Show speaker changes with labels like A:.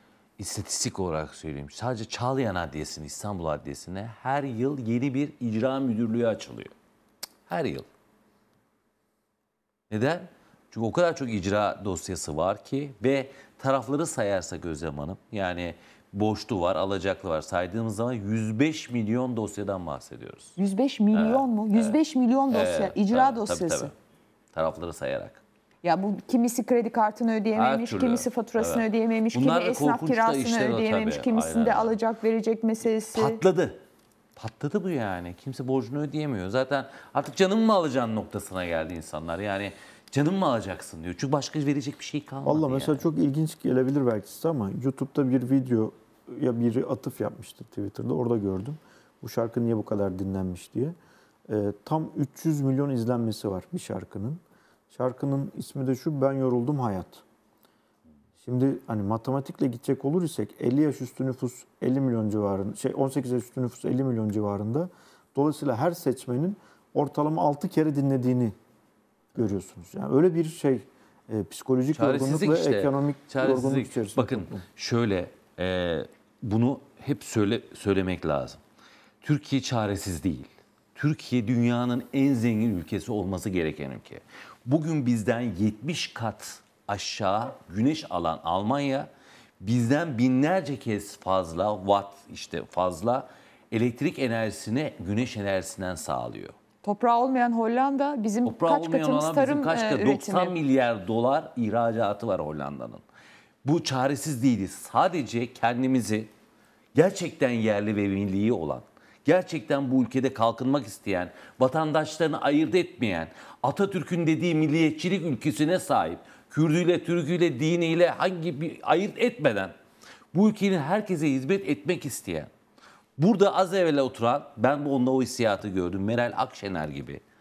A: istatistik olarak söyleyeyim. Sadece Çağlayan Adliyesi'ne, İstanbul Adliyesi'ne her yıl yeni bir icra müdürlüğü açılıyor. Her yıl. Neden? Çünkü o kadar çok icra dosyası var ki ve tarafları sayarsa Gözlem Hanım yani borçlu var, alacaklı var saydığımız zaman 105 milyon dosyadan bahsediyoruz.
B: 105 milyon evet, mu? 105 evet. milyon dosya, evet, icra tabii, dosyası. Tabii, tabii.
A: Tarafları sayarak.
B: Ya bu kimisi kredi kartını ödeyememiş, kimisi faturasını evet. ödeyememiş, Bunlar kimi esnaf kirasını ödeyememiş, tabii. kimisinde Aynen. alacak verecek meselesi.
A: Patladı. Patladı bu yani. Kimse borcunu ödeyemiyor. Zaten artık canım mı alacaksın noktasına geldi insanlar. Yani canım mı alacaksın diyor. Çünkü başka verecek bir şey kalmadı.
C: Mesela yani. çok ilginç gelebilir belki size ama YouTube'da bir video ya biri atıf yapmıştı Twitter'da orada gördüm. Bu şarkı niye bu kadar dinlenmiş diye. Ee, tam 300 milyon izlenmesi var bir şarkının. Şarkının ismi de şu Ben Yoruldum Hayat. Şimdi hani matematikle gidecek olur isek 50 yaş üstü nüfus 50 milyon civarında, şey 18 yaş üstü nüfus 50 milyon civarında. Dolayısıyla her seçmenin ortalama 6 kere dinlediğini görüyorsunuz. Yani öyle bir şey e, psikolojik yorgunluk ve işte. ekonomik Çaresizlik. yorgunluk içerisinde.
A: Bakın toplum. şöyle e, bunu hep söyle söylemek lazım. Türkiye çaresiz değil. Türkiye dünyanın en zengin ülkesi olması gereken ülke. Bugün bizden 70 kat aşağı güneş alan Almanya bizden binlerce kez fazla watt işte fazla elektrik enerjisini güneş enerjisinden sağlıyor.
B: Toprağı olmayan Hollanda bizim Toprağı kaç katımız tarım bizim kaç kat,
A: 90 milyar dolar ihracatı var Hollanda'nın. Bu çaresiz değiliz. Sadece kendimizi gerçekten yerli ve milli olan gerçekten bu ülkede kalkınmak isteyen, vatandaşlarını ayırt etmeyen, Atatürk'ün dediği milliyetçilik ülkesine sahip, Kürdüyle, Türküyle, diniyle hangi bir ayırt etmeden bu ülkenin herkese hizmet etmek isteyen, burada az evvel oturan, ben bu onda o hissiyatı gördüm, Meral Akşener gibi